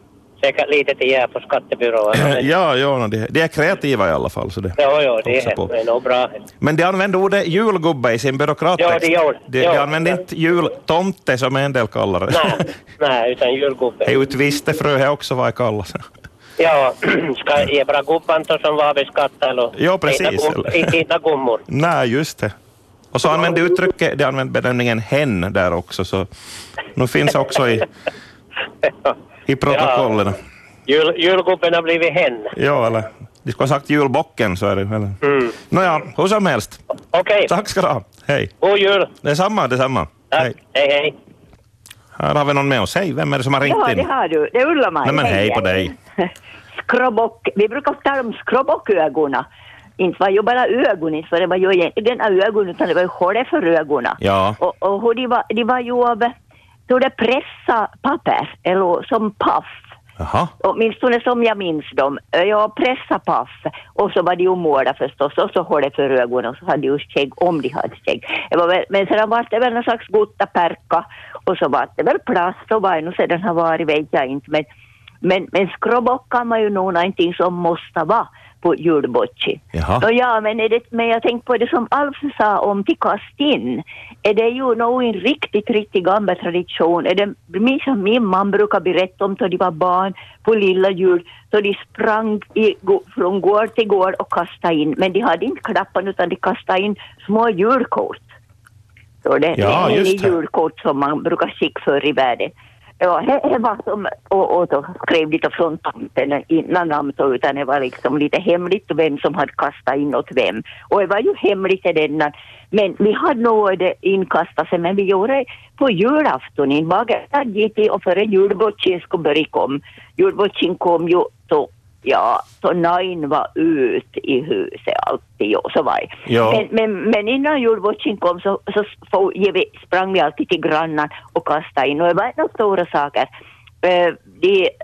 säkert lite till här på skattebyrån. Ja, ja nå, de, de är kreativa i alla fall. Så det. Ja, ja, det Också är, på. det är nog bra. Men de använder ordet julgubbe i sin byråkrattext. Ja, det gör det. de, de Ja. använder inte jultomte som en del kallar det. Nej, nej, utan julgubbe. Det är ju ett vistefrö här också vad det kallas. Ja, ska ge bra gubban då som var beskattad eller? Ja, precis, Inte gum- eller? Inte, inte gummor. Nej, just det. Och så använder uttrycket, de använder benämningen hen där också, så nu finns också i, i protokollen. Jul, julgubben har blivit hen. Ja, eller de skulle ha sagt julbocken så är det väl. Mm. Nåja, hur som helst. Okej, Tack ska du ha. Hej. god jul. Detsamma, detsamma. Tack. Hej. Hej, hej. Här har vi någon med oss. Hej, vem är det som har ringt Ja, det in? har du. Det är Ulla-Maj. Nej men hej på dig. Skrobock. Vi brukar tala om skrobockögonen. Inte var ju bara ögonen, för det var ju egentligen ögon, utan det var ju hålet för ögonen. Ja. Och, och hur de var, de var ju av, då det pressa papper, eller som paff. Jaha. Åtminstone som jag minns dem. Jag pressade paff och så var det ju måla förstås och så höll det för ögonen och så hade ju skägg om de hade skägg. Det var väl- Men sedan var det väl någon slags guttaperka och så var det väl plast och vad nu sedan har varit vet jag inte. Men, men, men skrobockan var ju nog någonting som måste vara på julbocci. Jaha. Nå ja, men, är det, men jag tänkte på det som Alf sa om till kastin. Är det ju nog en riktigt, riktigt gammal tradition. Är det min som min man brukar berätta om då de var barn på lilla jul. Så de sprang i, gå- från gård till gård och kastade in. Men de hade inte klappan utan de kastade in små julkort. Så det, Ja, det är just en det. julkort som man brukar skicka för i världen. Ja, det det var som, och, och då skrev lite från tomten innan namn så, utan det var liksom lite hemligt vem som hade kastat in åt vem. Och det var ju hemligt det denna. Men vi hade nog det inkastat sig, men vi gjorde det på julafton. I Bagdad gick vi och före julbocchen skulle börja komma. Julbocchen kom ju så, ja, så nine var ut i huset alltid och så var det. Ja. Men, men, men innan julbocchen kom så, så få- ge vi, sprang vi alltid till grannar och kastade in. Och det var några stora saker. Eh, de